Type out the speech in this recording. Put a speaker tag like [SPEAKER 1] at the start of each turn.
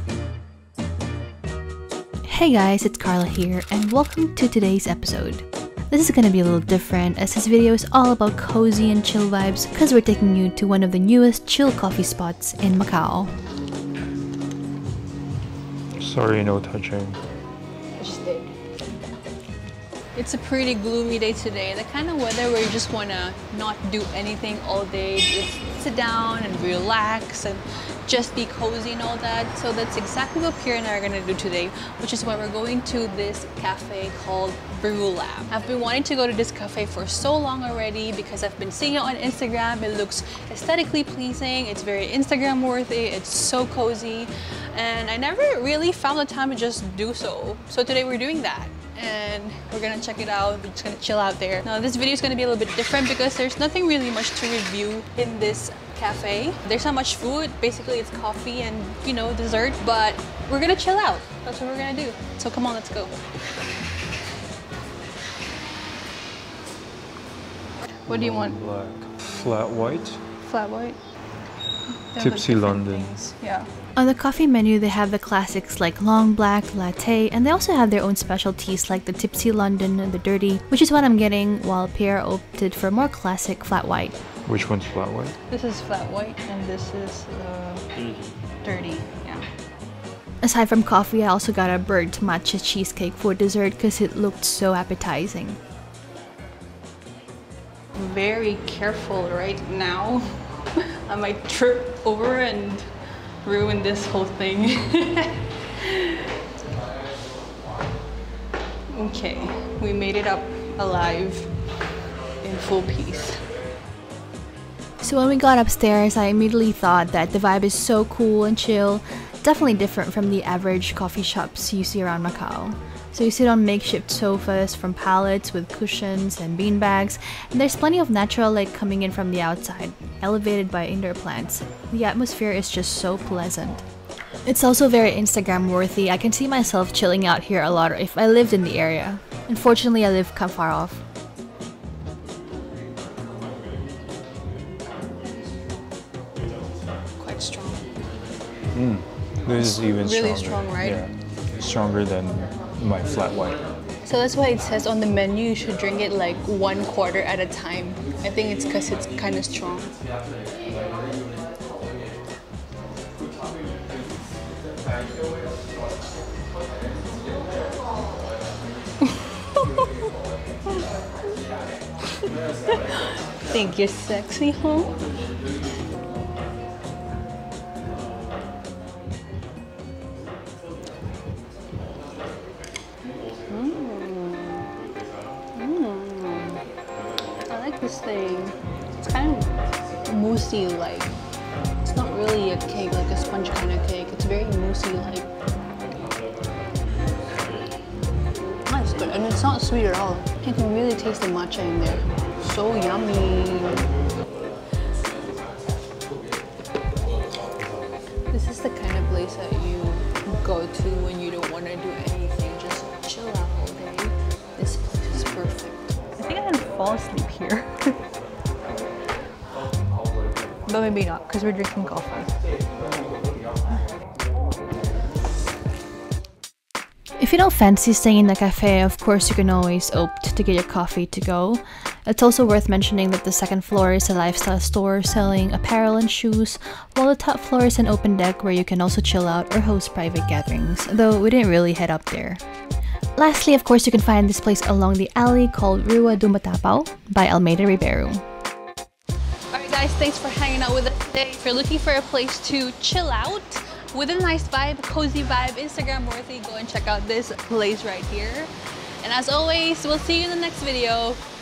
[SPEAKER 1] Hey guys, it's Carla here, and welcome to today's episode. This is gonna be a little different as this video is all about cozy and chill vibes because we're taking you to one of the newest chill coffee spots in Macau.
[SPEAKER 2] Sorry, no touching.
[SPEAKER 3] It's a pretty gloomy day today. The kind of weather where you just want to not do anything all day. Just sit down and relax and just be cozy and all that. So that's exactly what Pierre and I are going to do today, which is why we're going to this cafe called Brew Lab. I've been wanting to go to this cafe for so long already because I've been seeing it on Instagram. It looks aesthetically pleasing. It's very Instagram worthy. It's so cozy. And I never really found the time to just do so. So today we're doing that and we're gonna check it out. We're just gonna chill out there. Now this video is gonna be a little bit different because there's nothing really much to review in this cafe. There's not much food. Basically it's coffee and you know dessert, but we're gonna chill out. That's what we're gonna do. So come on, let's go. What do you want?
[SPEAKER 2] Black. Flat white.
[SPEAKER 3] Flat white? They have
[SPEAKER 2] Tipsy
[SPEAKER 3] different
[SPEAKER 2] London.
[SPEAKER 3] things. Yeah.
[SPEAKER 1] On the coffee menu, they have the classics like long black, latte, and they also have their own specialties like the Tipsy London and the Dirty, which is what I'm getting, while Pierre opted for more classic flat white.
[SPEAKER 2] Which one's flat white?
[SPEAKER 3] This is flat white and this is uh, dirty. Yeah.
[SPEAKER 1] Aside from coffee, I also got a bird matcha cheesecake for dessert because it looked so appetizing.
[SPEAKER 3] very careful right now. I might trip over and ruin this whole thing. okay, we made it up alive in full peace.
[SPEAKER 1] So when we got upstairs, I immediately thought that the vibe is so cool and chill, definitely different from the average coffee shops you see around Macau. So you sit on makeshift sofas from pallets with cushions and beanbags, and there's plenty of natural light coming in from the outside, elevated by indoor plants. The atmosphere is just so pleasant. It's also very Instagram worthy. I can see myself chilling out here a lot if I lived in the area. Unfortunately, I live kind of far off.
[SPEAKER 3] Quite strong. Mm.
[SPEAKER 2] This is even
[SPEAKER 3] Really
[SPEAKER 2] stronger.
[SPEAKER 3] strong, right?
[SPEAKER 2] Yeah. Stronger than my flat white.
[SPEAKER 3] So that's why it says on the menu you should drink it like one quarter at a time. I think it's because it's kind of strong. Think you're sexy, huh? This thing. It's kind of moussey like. It's not really a cake, like a sponge kind of cake. It's very moussey like. That's good, and it's not sweet at all. You can really taste the matcha in there. So yummy. Fall asleep here. but maybe not, because we're drinking coffee.
[SPEAKER 1] If you don't fancy staying in the cafe, of course you can always opt to get your coffee to go. It's also worth mentioning that the second floor is a lifestyle store selling apparel and shoes, while the top floor is an open deck where you can also chill out or host private gatherings, though we didn't really head up there. Lastly, of course, you can find this place along the alley called Rua Dumatapao by Almeida Ribeiro.
[SPEAKER 3] Alright guys, thanks for hanging out with us today. If you're looking for a place to chill out with a nice vibe, cozy vibe, Instagram worthy, go and check out this place right here. And as always, we'll see you in the next video.